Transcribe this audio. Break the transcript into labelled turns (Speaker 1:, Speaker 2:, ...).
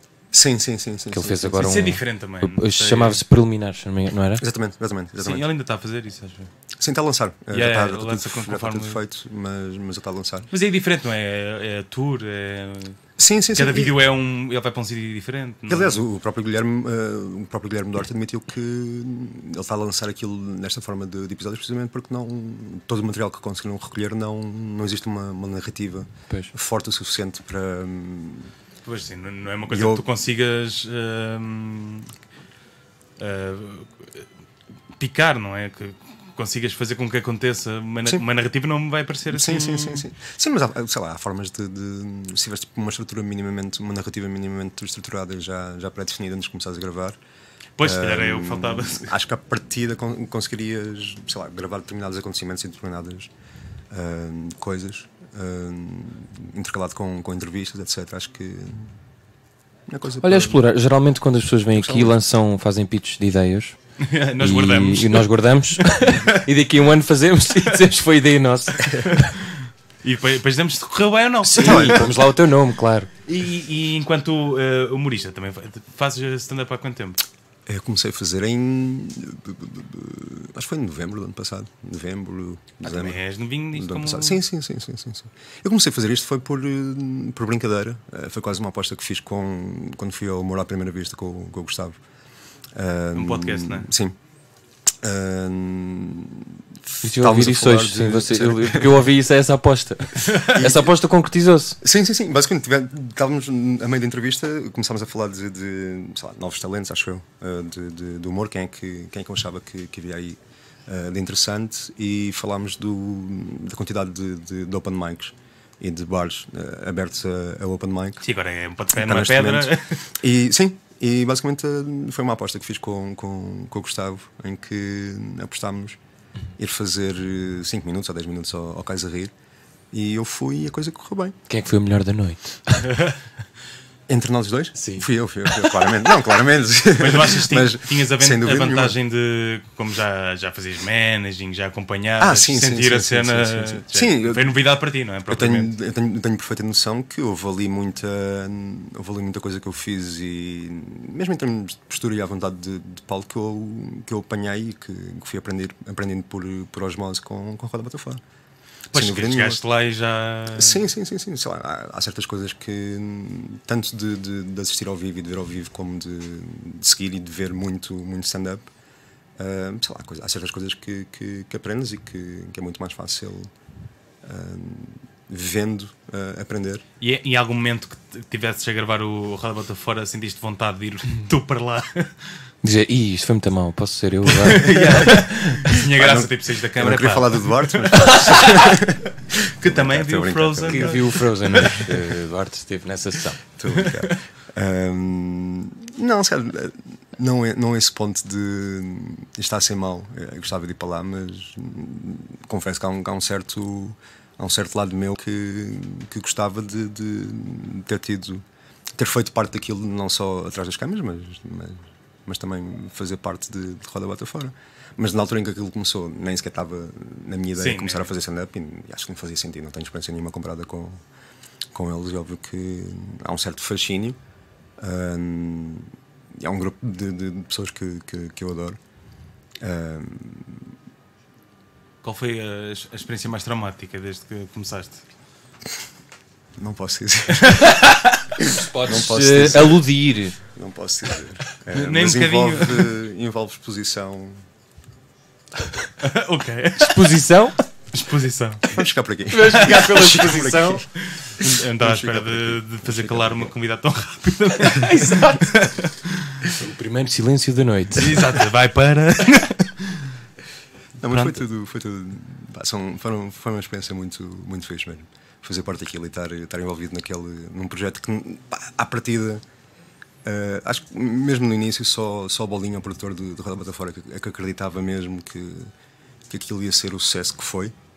Speaker 1: Sim, sim, sim. sim
Speaker 2: Que ele
Speaker 1: sim,
Speaker 2: fez
Speaker 1: sim,
Speaker 2: agora
Speaker 3: Isso é
Speaker 2: um.
Speaker 3: diferente também. não sei.
Speaker 2: Chamava-se preliminar, se não me engano, não era?
Speaker 1: sim. Exatamente, exatamente.
Speaker 3: Sim,
Speaker 1: exatamente.
Speaker 3: ele ainda está a fazer isso, acho. eu.
Speaker 1: Sim, está a lançar. Ah,
Speaker 3: Yeah,
Speaker 1: já está, já
Speaker 3: lança
Speaker 1: está tudo, já está
Speaker 3: conforme-
Speaker 1: tudo feito, mas, mas já está a lançar.
Speaker 3: Mas é diferente, não é? É, é tour, é...
Speaker 1: Sim, sim, sim.
Speaker 3: cada
Speaker 1: E-
Speaker 3: vídeo é um. Ele vai para um sítio diferente. não é?
Speaker 1: Aliás, o próprio Guilherme, ah, o próprio Guilherme Duarte admitiu que ele está a lançar aquilo nesta forma de, de episódios precisamente porque não todo o material que conseguiram recolher não não existe uma, uma narrativa
Speaker 2: Pois.
Speaker 1: forte o suficiente para hum,
Speaker 3: Pois sim, não não é uma coisa
Speaker 1: Eu-
Speaker 3: que tu consigas hum, ah, picar, não é? Que, consigas fazer com que aconteça uma, na-
Speaker 1: Sim.
Speaker 3: uma narrativa, não me vai parecer assim.
Speaker 1: Sim, sim, sim, sim. Sim, mas há, sei lá, há formas de. de- se tiveres tipo, uma estrutura minimamente, uma narrativa minimamente estruturada já, já pré-definida antes de começares a gravar.
Speaker 3: Pois, se calhar era eu
Speaker 1: hum,
Speaker 3: que faltava.
Speaker 1: Acho que a partida con- conseguirias, sei lá, gravar determinados acontecimentos e determinadas hum, coisas, hum, intercalado com, com entrevistas, etc. Acho que. é coisa
Speaker 2: Olha,
Speaker 1: para-
Speaker 2: a explorar. Geralmente quando as pessoas vêm aqui
Speaker 1: São-
Speaker 2: lançam, fazem pitches de ideias.
Speaker 3: Nós
Speaker 2: e,
Speaker 3: guardamos.
Speaker 2: E nós guardamos. e daqui a um ano fazemos e dizemos que foi ideia nossa.
Speaker 3: E depois, depois dizemos se correu bem ou não. Então,
Speaker 2: Sim, e pomos lá o teu nome, claro.
Speaker 3: E, e enquanto eh, humorista também, fa- fazes stand-up há quanto tempo?
Speaker 1: Eu comecei a fazer em. Acho que foi em novembro do ano passado. Novembro, dezembro.
Speaker 3: Também és novinho nisto
Speaker 1: do ano
Speaker 3: como... um-
Speaker 1: passado. Sim, sim, sim, sim, sim, sim. Eu comecei a fazer isto foi por, eh, por brincadeira. Eh, Foi quase uma aposta que fiz com, quando fui ao Humor à Primeira Vista com, o- com o Gustavo. Ah,
Speaker 3: Num podcast, não é?
Speaker 1: Sim. Ah,
Speaker 2: Eu
Speaker 1: estávamos
Speaker 2: ouvi
Speaker 1: a
Speaker 2: isso
Speaker 1: falar
Speaker 2: hoje,
Speaker 1: de-
Speaker 2: sim, você- eu- porque eu ouvi isso, é essa aposta. Essa aposta concretizou-se.
Speaker 1: Sim, sim, sim. Basicamente, tive- estávamos a meio da entrevista, começámos a falar de, de, sei lá, novos talentos, acho eu, eh, de, de- do humor, quem é que, quem é que eu achava que, que havia aí eh, de interessante e falámos do, da quantidade de, de- de open mics e de bares eh, abertos a, a open mic.
Speaker 3: Sim, agora é um pote de pé
Speaker 1: Está
Speaker 3: numa
Speaker 1: neste
Speaker 3: pedra.
Speaker 1: momento. E, sim, e basicamente eh, foi uma aposta que fiz com, com, com o Gustavo, em que apostámos ir fazer 5 minutos ou 10 minutos ao, ao Cais a Rir. E eu fui e a coisa correu bem.
Speaker 2: Quem é que foi o melhor da noite?
Speaker 1: Entre nós dois?
Speaker 2: Sim.
Speaker 1: Fui eu, fui eu, fui eu, claramente. Não, claramente.
Speaker 3: Mas tu achas que
Speaker 1: Mas,
Speaker 3: tin- tinhas a, ven-
Speaker 1: sem dúvida
Speaker 3: a
Speaker 1: nenhuma.
Speaker 3: vantagem de, como já, já fazias managing, já acompanhavas,
Speaker 1: Ah, sim, sim,
Speaker 3: sentir
Speaker 1: sim,
Speaker 3: a
Speaker 1: sim,
Speaker 3: cena.
Speaker 1: sim, sim, sim.
Speaker 3: já-
Speaker 1: Sim, eu-
Speaker 3: foi novidade para ti, não é?
Speaker 1: Eu tenho,
Speaker 3: propriamente?
Speaker 1: eu, tenho, eu tenho perfeita noção que houve ali muita houve ali muita coisa que eu fiz e mesmo em termos de postura e à vontade de, de palco que eu, que eu apanhei e que, que fui aprender, aprendendo por, por osmose com, com a Roda Batafá.
Speaker 3: Pois,
Speaker 1: Sem dúvida
Speaker 3: que chegaste lá e já.
Speaker 1: Sim, sim, sim, sim. Sei lá, há, há certas coisas que, hum, tanto de, de- de assistir ao vivo e de ver ao vivo, como de, de seguir e de ver muito, muito stand-up, hum, sei lá, coisa- há certas coisas que, que, que aprendes e que, que é muito mais fácil hum, vendo ah, aprender.
Speaker 3: E e em algum momento que t- tivesses a gravar o Roda Bota Fora, sentiste vontade de ir tu para lá?
Speaker 2: Dizer, ih, isto foi muito mal, posso ser eu agora?
Speaker 3: Tinha graça,
Speaker 1: não-
Speaker 3: tipo, saís da
Speaker 1: Eu não
Speaker 3: câmara.
Speaker 1: queria
Speaker 3: pá,
Speaker 1: falar do Duarte, mas
Speaker 3: Que também
Speaker 1: Tô
Speaker 3: viu
Speaker 1: brincando, tô
Speaker 3: Frozen.
Speaker 2: que viu o Frozen, mas eh, Duarte esteve nessa sessão.
Speaker 1: estou a brincar. Hum, não, se calhar, não, é, não é esse ponto de hum, está a ser mau. Eh, Eu gostava de ir para lá, mas hum, confesso que há um, que há um certo há um certo lado meu que, que gostava de, de ter tido ter feito parte daquilo não só atrás das câmeras, mas, mas, mas também fazer parte de, de Roda Bota Fora. Mas na altura em que aquilo começou, nem sequer estava na minha ideia
Speaker 3: Sim,
Speaker 1: começar
Speaker 3: né?
Speaker 1: a fazer stand-up e, e acho que não fazia sentido, não tenho experiência nenhuma comparada com, com eles. É óbvio que há um certo fascínio. Hum, é um grupo de, de- de pessoas que, que, que eu adoro.
Speaker 3: Qual foi a, a experiência mais traumática desde que começaste?
Speaker 1: Não posso dizer.
Speaker 2: Podes
Speaker 1: posso
Speaker 2: eh,
Speaker 1: dizer.
Speaker 2: aludir.
Speaker 1: Não posso dizer. Eh,
Speaker 3: Nem
Speaker 1: mas
Speaker 3: um bocadinho.
Speaker 1: envolve, envolve exposição.
Speaker 3: ok.
Speaker 2: Exposição?
Speaker 3: Exposição.
Speaker 1: Vamos ficar por aqui.
Speaker 2: Vais ficar pela exposição?
Speaker 3: Eu não estava à
Speaker 1: Vamos ficar
Speaker 3: espera
Speaker 1: por
Speaker 3: de, de fazer calar uma convidada tão rápido.
Speaker 2: Exato. O primeiro silêncio da noite.
Speaker 3: Exato, vai para.
Speaker 1: Não, mas foi
Speaker 3: Pronto.
Speaker 1: tudo. Foi, tudo pá, são, foram, foi uma experiência muito, muito fixe mesmo. Fazer parte daquilo e estar, estar envolvido naquele, num projeto que, pá, à partida, eh, acho que mesmo no início, só, só o Bolinho, o produtor do, do Roda Bota Fora, que, é que acreditava mesmo que, que aquilo ia ser o sucesso que foi.